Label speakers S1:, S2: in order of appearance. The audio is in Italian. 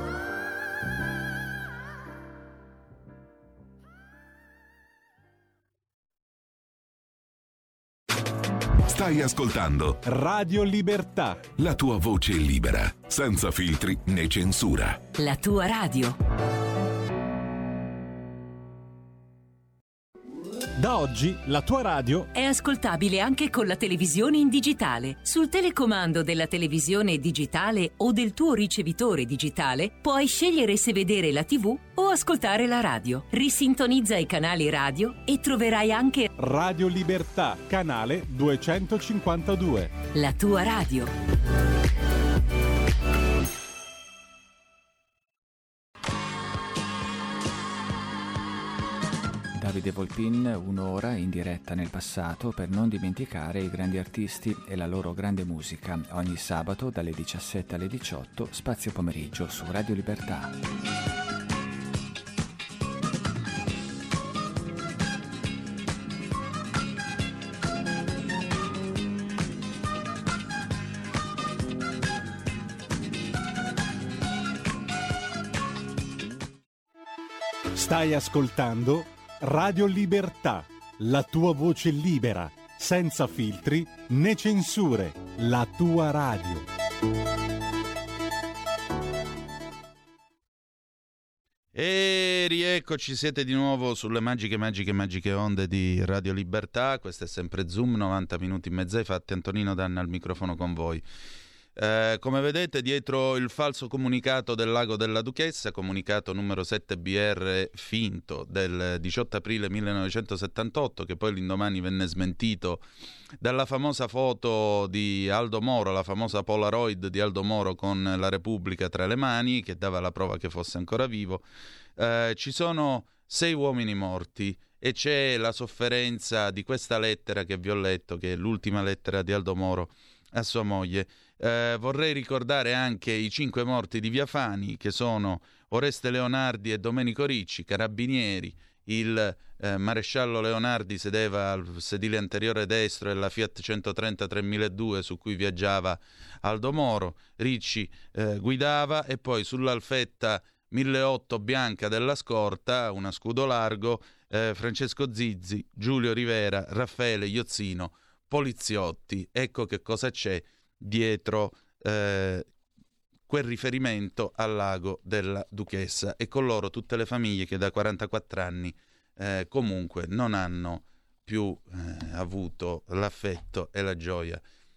S1: Stai ascoltando
S2: Radio Libertà.
S1: La tua voce libera, senza filtri né censura.
S3: La tua radio.
S2: Da oggi la tua radio
S3: è ascoltabile anche con la televisione in digitale. Sul telecomando della televisione digitale o del tuo ricevitore digitale puoi scegliere se vedere la TV o ascoltare la radio. Risintonizza i canali radio e troverai anche
S2: Radio Libertà, canale 252.
S3: La tua radio.
S4: Davide Volpin un'ora in diretta nel passato per non dimenticare i grandi artisti e la loro grande musica. Ogni sabato dalle 17 alle 18, spazio pomeriggio su Radio Libertà.
S2: Stai ascoltando Radio Libertà, la tua voce libera, senza filtri né censure, la tua radio.
S5: E rieccoci, siete di nuovo sulle magiche, magiche, magiche onde di Radio Libertà. Questo è sempre Zoom, 90 minuti e mezzo fatti. Antonino Danna al microfono con voi. Eh, come vedete dietro il falso comunicato del lago della Duchessa, comunicato numero 7 BR finto del 18 aprile 1978, che poi l'indomani venne smentito dalla famosa foto di Aldo Moro, la famosa Polaroid di Aldo Moro con la Repubblica tra le mani, che dava la prova che fosse ancora vivo, eh, ci sono sei uomini morti e c'è la sofferenza di questa lettera che vi ho letto, che è l'ultima lettera di Aldo Moro a sua moglie. Eh, vorrei ricordare anche i cinque morti di Via Fani, che sono Oreste Leonardi e Domenico Ricci, carabinieri. Il eh, maresciallo Leonardi sedeva al sedile anteriore destro e la Fiat 130 3002 su cui viaggiava Aldo Moro. Ricci eh, guidava e poi sull'Alfetta 1008 bianca della scorta, una scudo largo, eh, Francesco Zizzi, Giulio Rivera, Raffaele Iozzino, poliziotti. Ecco che cosa c'è dietro eh, quel riferimento al lago della Duchessa e con loro tutte le famiglie che da 44 anni eh, comunque non hanno più eh, avuto l'affetto e la gioia